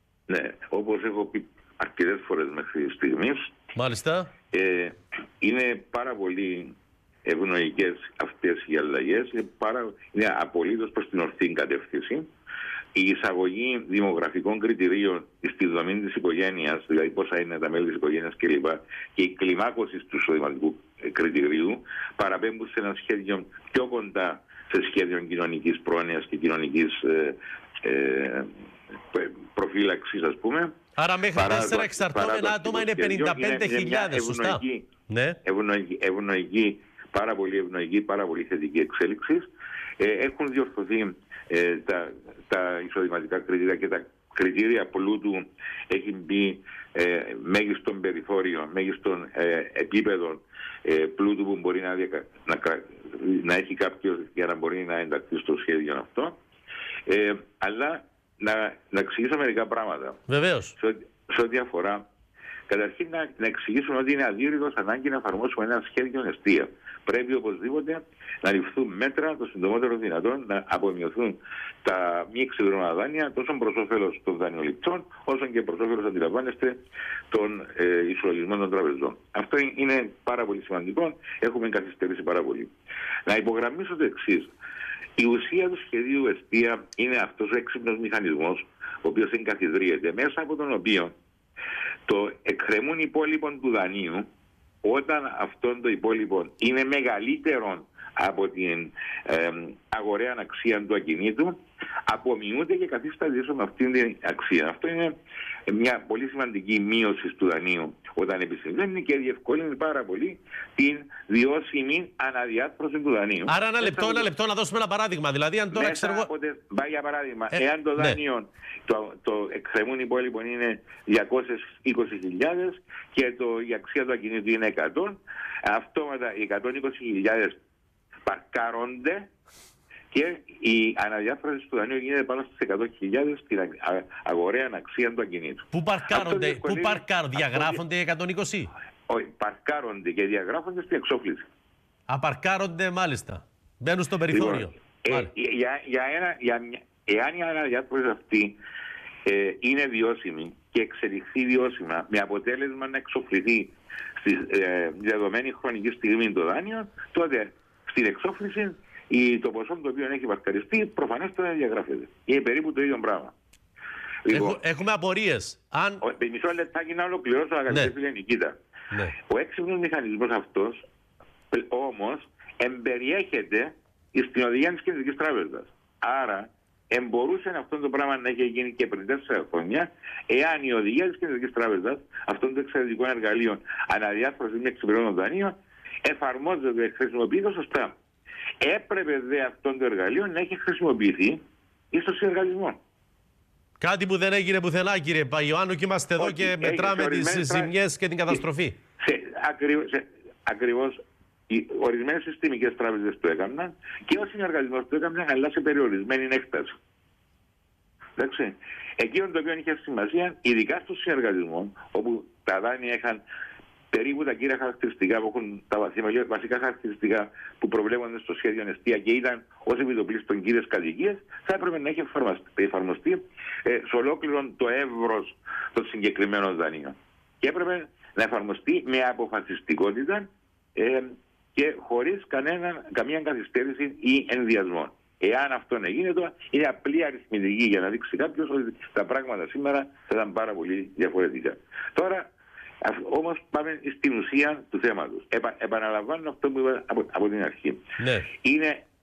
Ναι, όπως έχω πει αρκετές φορές μέχρι στιγμής, Μάλιστα. ε, είναι πάρα πολύ ευνοϊκές αυτές οι αλλαγές, είναι, πάρα, είναι απολύτως προς την ορθή κατεύθυνση. Η εισαγωγή δημογραφικών κριτηρίων στη δομή της οικογένειας, δηλαδή πόσα είναι τα μέλη της οικογένειας κλπ. και η κλιμάκωση του εισοδηματικού ε, κριτηρίου παραπέμπουν σε ένα σχέδιο πιο κοντά σε σχέδιο κοινωνικής πρόνοιας και κοινωνικής ε, ε, προφύλαξης ας πούμε. Άρα μέχρι Παρά τέσσερα το- εξαρτώμενα παρά το άτομα είναι σχέδιο, είναι- είναι 55.000, μια σωστά; ευνοϊκή- Ναι. ευνοϊκή, ευνοϊκή, πάρα πολύ ευνοϊκή, πάρα πολύ θετική εξέλιξη. Ε, έχουν διορθωθεί ε, τα, τα εισοδηματικά κριτήρια και τα κριτήρια πλούτου έχει μπει ε, μέγιστον περιθώριο, μέγιστον ε, επίπεδο ε, πλούτου που μπορεί να, διακα- να, κρα- να έχει κάποιος για να μπορεί να ενταχθεί στο σχέδιο αυτό. Ε, αλλά να, να εξηγήσω μερικά πράγματα Βεβαίως. σε, ό,τι- σε ό,τι αφορά. Καταρχήν να, να εξηγήσουμε ότι είναι αδύρυτος ανάγκη να εφαρμόσουμε ένα σχέδιο αιστεία. Πρέπει οπωσδήποτε να ληφθούν μέτρα το συντομότερο δυνατόν να απομειωθούν τα μη εξυπηρετούμενα δάνεια τόσο προς όφελος των δανειοληπτών όσο και προς όφελος, αντιλαμβάνεστε, των ε, ισολογισμών των τραπεζών. Αυτό είναι πάρα πολύ σημαντικό. Έχουμε καθυστερήσει πάρα πολύ. Να υπογραμμίσω το εξής. Η ουσία του σχεδίου αιστεία είναι αυτός ο έξυπνος μηχανισμός, ο οποίος εγκαθιδρύεται μέσα από τον οποίο το εκκρεμούν υπόλοιπων του δανείου όταν αυτό το υπόλοιπο είναι μεγαλύτερο από την ε, αγοραία αξία του ακινήτου απομειούται και καθίσταται ίσο με αυτήν την αξία. Αυτό είναι μια πολύ σημαντική μείωση του δανείου όταν επισυμβαίνει και διευκολύνει πάρα πολύ την βιώσιμη αναδιάρθρωση του δανείου. Άρα ένα Μέσα λεπτό, από ένα το- λεπτό να δώσουμε ένα παράδειγμα. Δηλαδή αν τώρα μέσα ξέρω εγώ... από τε- Πάει για παράδειγμα, Ε, εάν το ναι. δάνειο, το, το εκκρεμούν υπόλοιπο είναι 220.000 και το, η αξία του ακινήτου είναι 100, αυτόματα οι 120.000 παρκάρονται και η αναδιάφραση του δανείου γίνεται πάνω στις 100.000 στην α- α- αγοραία αξία του ακινήτου. Πού Αυτό παρκάρονται, πού διευκολύνει- παρκάρουν, αυτό διαγράφονται οι 120. Όχι, παρκάρονται και διαγράφονται στην εξόφληση. Απαρκάρονται μάλιστα. Μπαίνουν στο περιθώριο. Λοιπόν, ε, Μάλιστα. για, για ένα, για, μια- εάν η αναδιάρθρωση αυτή ε, είναι βιώσιμη και εξελιχθεί βιώσιμα με αποτέλεσμα να εξοφληθεί στη ε, δεδομένη χρονική στιγμή το δάνειο, τότε στην εξόφληση η, το ποσό το οποίο έχει παρκαριστεί προφανώς θα διαγράφεται. Είναι περίπου το ίδιο πράγμα. Λοιπόν, Έχου- έχουμε απορίες. Αν... ο- ε, μισό λεπτάκι να ολοκληρώσω αγαπητέ Ναι. φίλε Νικήτα. Ναι. Ο έξυπνος μηχανισμός αυτός ε, όμως εμπεριέχεται στην οδηγία της Κεντρικής Τράπεζας. Άρα εμπορούσε αυτό το πράγμα να έχει γίνει και πριν τέσσερα χρόνια εάν η οδηγία της Κεντρικής Τράπεζας αυτών των εξαιρετικών εργαλείων αναδιάφραση με εξυπηρετών δανείων εφαρμόζεται και χρησιμοποιείται σωστά. Έπρεπε δε αυτό το εργαλείο να έχει χρησιμοποιηθεί στο συνεργαλισμό. Κάτι που δεν έγινε πουθενά, κύριε Παϊωάννου, και είμαστε εδώ Όχι, και έγινε μετράμε σε τις ορισμένες πρα- ζημιές και την καταστροφή. Σε, ακριβώς, σε, ακριβώς οι ορισμένες συστημικές τράπεζες το έκαναν και ο συνεργασμός το έκαναν αλλά σε περιορισμένη έκταση. Εντάξει. Εκείνο το οποίο είχε σημασία, ειδικά στο συνεργασμό, όπου τα δάνεια είχαν περίπου τα κύρια χαρακτηριστικά που έχουν τα βαθυμελιώ- βασικά χαρακτηριστικά που προβλέπονται στο σχέδιο αιστεία και ήταν ως επιτοπλίστων κύριε κατοικίε, θα έπρεπε να έχει εφαρμοστεί, εφαρμοστεί ε, σε ολόκληρο το εύρος των συγκεκριμένων δανείων. Και έπρεπε να εφαρμοστεί με αποφασιστικότητα ε, και χωρίς καμία καθυστέρηση ή ενδιασμό. Εάν αυτό να γίνεται, είναι απλή αριθμητική για να δείξει κάποιος ότι τα πράγματα σήμερα θα ήταν πάρα πολύ διαφορετικά. Τώρα, Όμως πάμε στην ουσία του θέματος. Επα, επαναλαμβάνω αυτό που είπα από, από την αρχή. Ναι. Είναι